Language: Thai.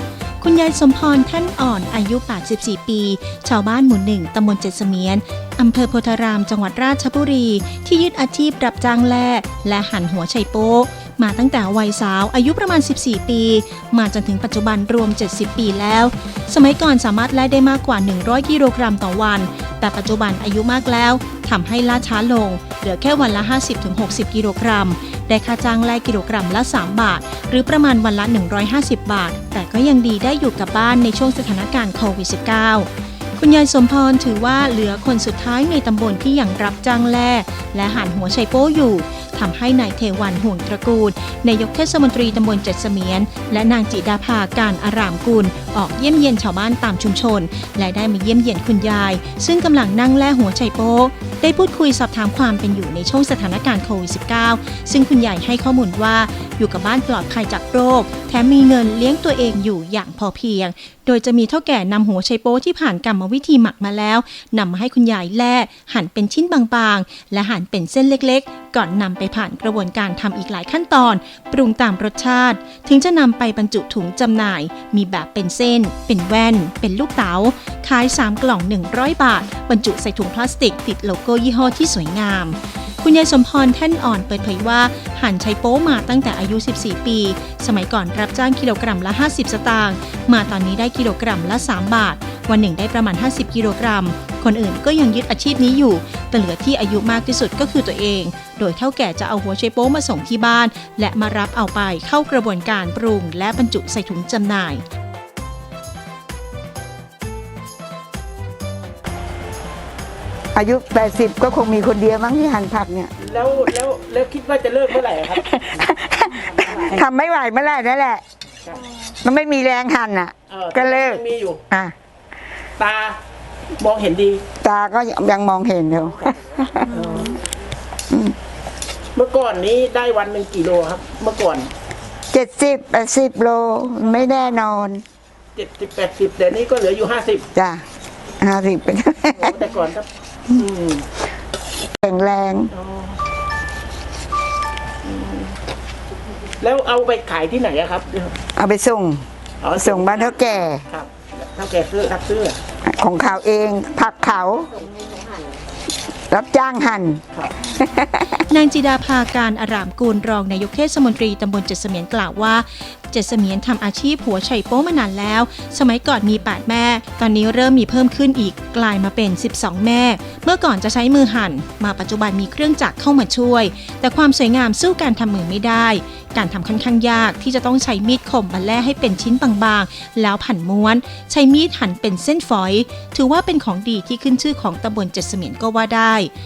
คุณยายสมพรท่านอ่อนอายุ 84 ปี ชาวบ้านหมู่หนึ่งตำบลเจษเมียนอำเภอโพธารามจังหวัดราชบุรี ที่ยึดอาชีพรับจ้างแล่และหั่นหัวไชโป้ มาตั้งแต่วัยสาวอายุประมาณ 14 ปี มาจนถึงปัจจุบันรวม 70 ปีแล้ว สมัยก่อนสามารถแล่ได้มากกว่า 100 กิโลกรัมต่อวัน แต่ปัจจุบันอายุมากแล้วทำให้ล่าช้าลง เหลือแค่วันละ 50-60 กิโลกรัม ได้ค่าจ้างแล่กิโลกรัมละ 3 บาท หรือประมาณวันละ 150 บาท แต่ก็ยังดีได้อยู่กับบ้านในช่วงสถานการณ์โควิด -19 คุณยายสมพรถือว่าเหลือคนสุดท้ายในตำบลที่ยังรับจ้างแล่และหันหัวไชโป้อยู่ทำให้นายเทวันห่วงตระกูลนายกเทศมนตรีตำบลเจ็ดเสมียน และนางจิดาภาการอารามกุล ออกเยี่ยมเยียนชาวบ้านตามชุมชน และได้มาเยี่ยมเยียนคุณยาย ซึ่งกำลังนั่งแล่หัวไชโป้ได้พูดคุยสอบถามความเป็นอยู่ในช่วงสถานการณ์โควิด -19 ซึ่งคุณยายให้ข้อมูลว่า อยู่กับบ้านปลอดภัยจากโรค แถมมีเงินเลี้ยงตัวเองอยู่อย่างพอเพียง โดยจะมีเท่าแก่นำหัวไชโป้ที่ผ่านกรรมวิธีหมักมาแล้วนำมาให้คุณยายแล่หั่นเป็นชิ้นบางๆ และหั่นเป็นเส้นเล็กๆ ก่อนนำไปผ่านกระบวนการทำอีกหลายขั้นตอน ปรุงตามรสชาติ ถึงจะนำไปบรรจุถุงจำหน่าย มีแบบเป็นเส้น เป็นแว่น เป็นลูกเต๋าขาย 3 กล่อง 100 บาท บรรจุใส่ถุงพลาสติกติดโลโก้ยี่ห้อที่สวยงาม คุณยายสมพรแท่นอ่อนเปิดเผยว่าหั่นไชโป๊มาตั้งแต่อายุ 14 ปี สมัยก่อนรับจ้างกิโลกรัมละ 50 สตางค์มาตอนนี้ได้กิโลกรัมละ 3 บาท วันหนึ่งได้ประมาณ 50 กิโลกรัม คนอื่นก็ยังยึดอาชีพนี้อยู่ แต่เหลือที่อายุมากที่สุดก็คือตัวเอง โดยเท่าแก่จะเอาหัวไชโป๊มาส่งที่บ้าน และมารับเอาไปเข้ากระบวนการปรุง และบรรจุใส่ถุงจำหน่าย อายุ 80 ก็คงมีคนเดียวมั้งที่หั่นผักเนี่ย แล้วแล้วแล้วคิดว่าจะเลิกเมื่อไหร่อะครับ ทำไม่ไหวเมื่อไหร่นั่นแหละมันไม่มีแรงหั่นอะ ออก็เลิกยังมีอยู่ อะ ตามองเห็นดี ตาก็ยังมองเห็นอยู่ เมื่อก่อนนี้ได้วันหนึ่งกี่โลครับ เมื่อก่อนเจ็ดสิบแปดสิบโลไม่แน่นอนเจ็ดสิบแปดสิบเดี๋ยวนี้ก็เหลืออยู่ห้าสิบจ้ะห้าสิบเป็น แต่ก่อนครับอืม แข็งแรงอ๋ออืมแล้วเอาไปขายที่ไหนอะครับเอาไปส่ง อ๋อส่งบ้านเท่าแก่ ครับเท่าแก่ซื้อรับซื้อของเขาเองผักเขา รับจ้างหั่น นางจิดาภาการอารามกูลรองนายกเทศมนตรีตำบลเจ็ดเสมียนกล่าวว่า เจ็ดเสมียนทำอาชีพหัวไชโป้มานานแล้ว สมัยก่อนมี 8 แม่ ตอนนี้เริ่มมีเพิ่มขึ้นอีกกลายมาเป็น 12 แม่ เมื่อก่อนจะใช้มือหั่น มาปัจจุบันมีเครื่องจักรเข้ามาช่วย แต่ความสวยงามสู้การทำมือไม่ได้ การทำค่อนข้างยากที่จะต้องใช้มีดคมมาแล่ให้เป็นชิ้นบางๆ แล้วผันม้วน ใช้มีดหั่นเป็นเส้นฝอย ถือว่าเป็นของดีที่ขึ้นชื่อของตำบลเจ็ดเสมียนก็ว่าได้